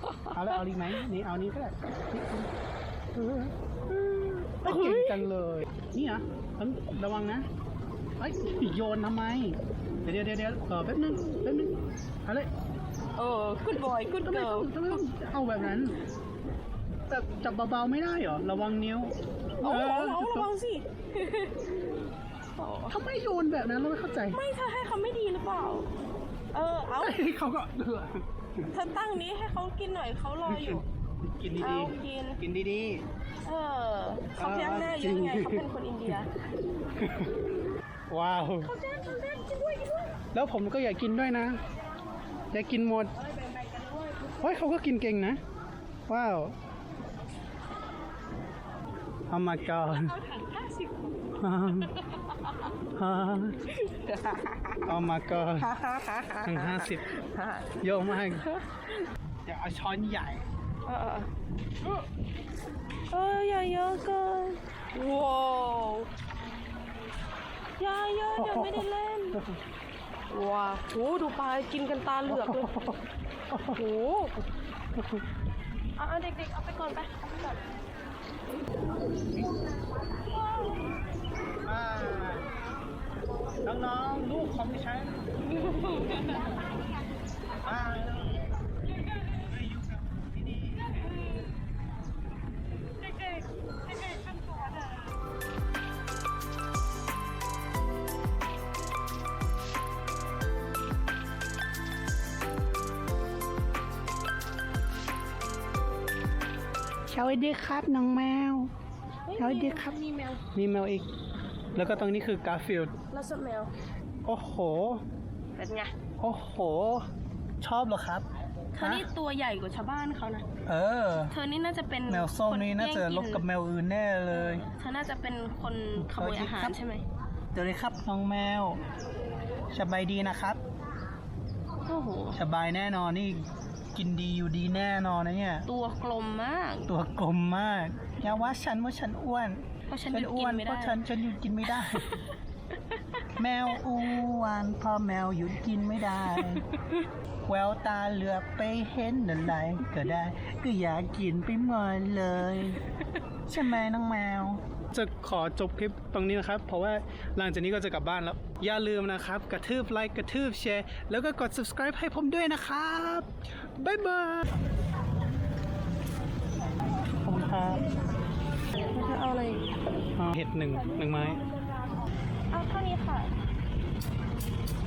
เอาเลยเอาดีไหมนี่เอานี้ก็ได้นี่คุณเออเออเก่งจังเลย นี่อะต้องระวังนะเอ้ยโยนทำไม เดี๋ยวเดี๋ยวเดี๋ยวเออแป๊บนึงแป๊บนึงเอาเลยเออ good boy good ทำไม girl ต้องทำไมต้องเอาแบบนั้นแบบจับเบาๆไม่ได้เหรอ ระวังนิ้วเอาเอาเอาระวังสิ โอ้ทำไมโยนแบบนั้นเราไม่เข้าใจ ไม่เธอให้เขาไม่ดีหรือเปล่า เออ เอาเขาก็เออเธอตั้งนี้ให้เขากินหน่อยเขารออยู่ กินเอาดีกิน ๆกินดีเออเขาพยักหน้าเยอะไงเขาเป็นคนอินเดียๆว้าว เขาแจ้งเขาแจ้งกินด้วยกินด้วยแล้วผมก็อยากกินด้วยนะ อยากกินหมดเฮ้ยเขาก็กินเก่งนะ ว้าวเอามาก่อน เอาถังห้าสิบ เอามาก่อนถึงห้าสิบเยอะมากอยากเอาช้อนใหญ่เออเอออย่าเยอะเกินว้าวอย่าเยอะเดี๋ยวไม่ได้เล่นว้าวโหดูปลากินกันตาเหลือกเลยโอ้โหอะเด็กๆเอาไปก่อนไปเอาไปก่อนอ่า น้องๆลูกของดิฉันอ่าได้อยู่กับที่นี่สวัสดีครับน้องแมวสวัสดีครับ มีแมวมีแมวอีก แล้วก็ตรงนี้คือกาฟิลด์แล้วสแมวโอ้โห เป็นไงโอ้โห ชอบเหรอครับ เธอนี่ตัวใหญ่กว่าชาวบ้านเขานะ เออ เธอนี่น่าจะเป็นแมวส้มนี่น่าจะคแย่งลบกับแมวอื่นแน่เลย เธอน่าจะเป็นคนขโมยอาหารใช่ไหมเดี๋ยวเลยครับน้องแมวสบายดีนะครับโอ้โหสบายแน่นอนนี่กินดีอยู่ดีแน่นอนนะเนี่ย ตัวกลมมาก ตัวกลมมากอย่าว่าฉันว่าฉันอ้วน เพราะฉันฉัหยุดอ้กิวนนไม่เพได้ราะฉันฉันหยุดกินไม่ได้ แมวอ้วนพอแมวหยุดกินไม่ได้ แววตาเหลือบไปเห็นอะไรก็ได้ ก็อยากกินไปหมดเลย ใช่ไหมน้องแมว จะขอจบคลิปตรงนี้นะครับ เพราะว่าหลังจากนี้ก็จะกลับบ้านแล้ว อย่าลืมนะครับ กระทืบไลค์กระทืบแชร์ แล้วก็กด subscribe ให้ผมด้วยนะครับบ๊ายบายขอบคุณครับจะเอาอะไร อีกเอาเห็ดหนึ่งหนึ่งไม้ เอาเท่านี้ค่ะ